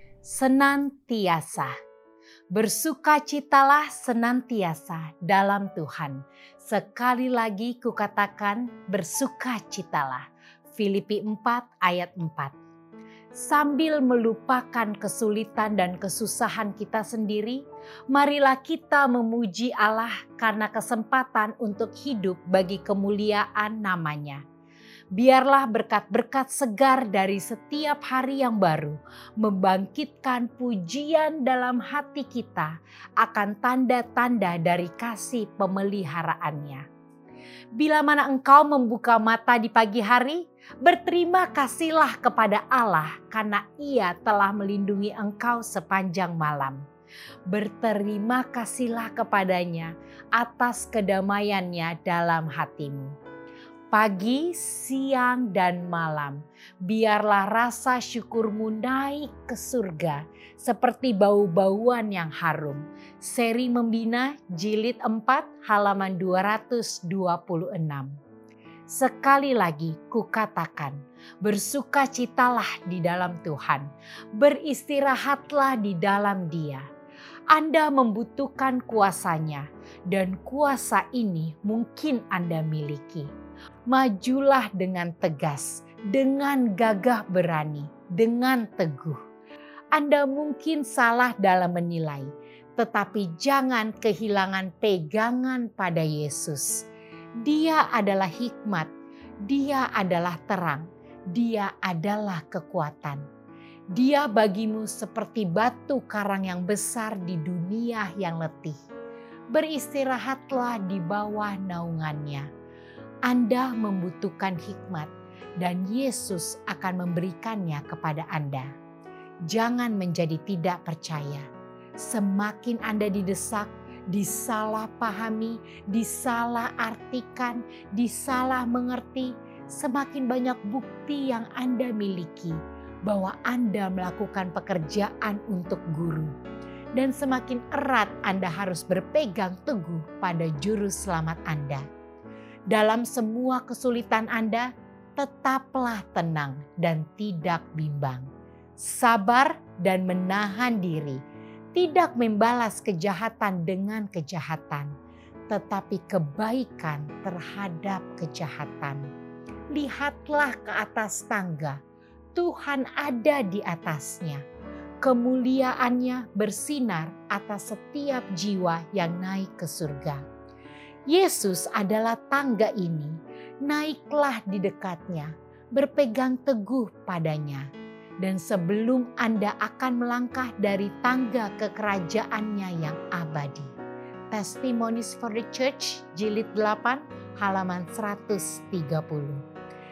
Senantiasa. Bersukacitalah senantiasa dalam Tuhan. Sekali lagi kukatakan bersukacitalah. Filipi 4 ayat 4 sambil melupakan kesulitan dan kesusahan kita sendiri, marilah kita memuji Allah karena kesempatan untuk hidup bagi kemuliaan namanya. Biarlah berkat-berkat segar dari setiap hari yang baru membangkitkan pujian dalam hati kita akan tanda-tanda dari kasih pemeliharaannya. Bila mana engkau membuka mata di pagi hari, Berterima kasihlah kepada Allah karena Ia telah melindungi engkau sepanjang malam. Berterima kasihlah kepadanya atas kedamaiannya dalam hatimu pagi, siang, dan malam. Biarlah rasa syukurmu naik ke surga seperti bau-bauan yang harum. Seri Membina Jilid 4 halaman 226. Sekali lagi kukatakan, bersukacitalah di dalam Tuhan, beristirahatlah di dalam Dia. Anda membutuhkan kuasanya, dan kuasa ini mungkin Anda miliki. Majulah dengan tegas, dengan gagah berani, dengan teguh. Anda mungkin salah dalam menilai, tetapi jangan kehilangan pegangan pada Yesus dia adalah hikmat, Dia adalah terang, Dia adalah kekuatan. Dia bagimu seperti batu karang yang besar di dunia yang letih. Beristirahatlah di bawah naungannya. Anda membutuhkan hikmat, dan Yesus akan memberikannya kepada Anda. Jangan menjadi tidak percaya. Semakin Anda didesak, disalahpahami, disalahartikan, disalah mengerti, semakin banyak bukti yang Anda miliki bahwa Anda melakukan pekerjaan untuk guru. Dan semakin erat Anda harus berpegang teguh pada juru selamat Anda. Dalam semua kesulitan Anda, tetaplah tenang dan tidak bimbang. Sabar dan menahan diri tidak membalas kejahatan dengan kejahatan, tetapi kebaikan terhadap kejahatan. Lihatlah ke atas tangga, Tuhan ada di atasnya. Kemuliaannya bersinar atas setiap jiwa yang naik ke surga. Yesus adalah tangga ini, naiklah di dekatnya, berpegang teguh padanya dan sebelum Anda akan melangkah dari tangga kekerajaannya yang abadi. Testimonies for the Church jilid 8 halaman 130.